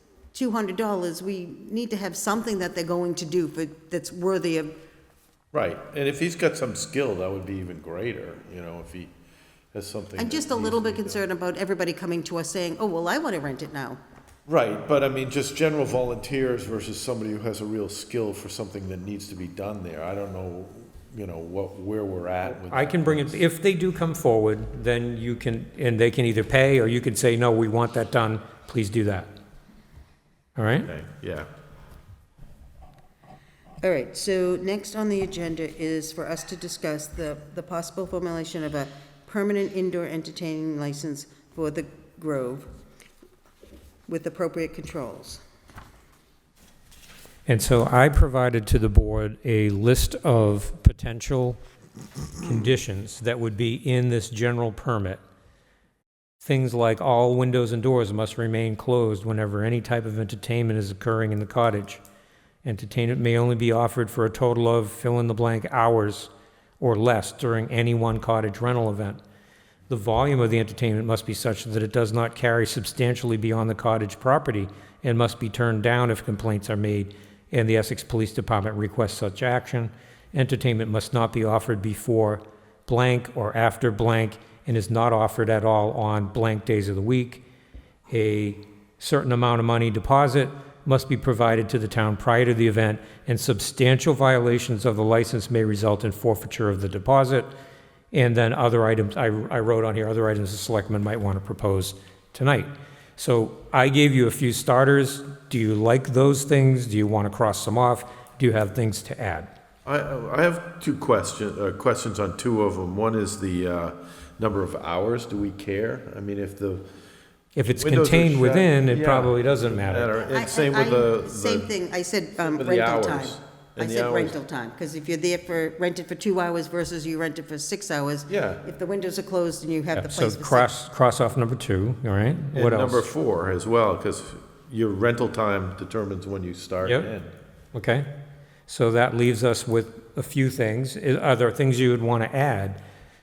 $200, we need to have something that they're going to do for, that's worthy of, Right, and if he's got some skill, that would be even greater, you know, if he has something. I'm that just a little needs bit to be done. concerned about everybody coming to us saying, oh, well, I want to rent it now. Right, but I mean, just general volunteers versus somebody who has a real skill for something that needs to be done there. I don't know, you know, what, where we're at with. I can bring it, if they do come forward, then you can, and they can either pay or you can say, no, we want that done, please do that. All right? Okay, Yeah. All right, so next on the agenda is for us to discuss the, the possible formulation of a permanent indoor entertaining license for the Grove with appropriate controls. And so I provided to the board a list of potential conditions that would be in this general permit. Things like all windows and doors must remain closed whenever any type of entertainment is occurring in the cottage. Entertainment may only be offered for a total of fill-in-the-blank hours or less during any one cottage rental event. The volume of the entertainment must be such that it does not carry substantially beyond the cottage property and must be turned down if complaints are made and the Essex Police Department requests such action. Entertainment must not be offered before blank or after blank and is not offered at all on blank days of the week. A certain amount of money deposit must be provided to the town prior to the event, and substantial violations of the license may result in forfeiture of the deposit. And then other items, I, I wrote on here, other items the selectmen might want to propose tonight. So I gave you a few starters. Do you like those things? Do you want to cross them off? Do you have things to add? I, I have two question, uh, questions on two of them. One is the, uh, number of hours. Do we care? I mean, if the. If it's windows are contained shut- within, it Yeah. probably doesn't matter. I- And same with I- the. the- Same thing, I said um, with the rental time. hours I and the said hours. rental time, because if you're there for, rented for two hours versus you rented for six hours. Yeah. If the windows are closed and you have the So place for six. cross, cross off number two, all right? And What number else? four as well, because your rental time determines when you start Yep. and end. Okay, so that leaves us with a few things. I- Are there things you would want to add? uh,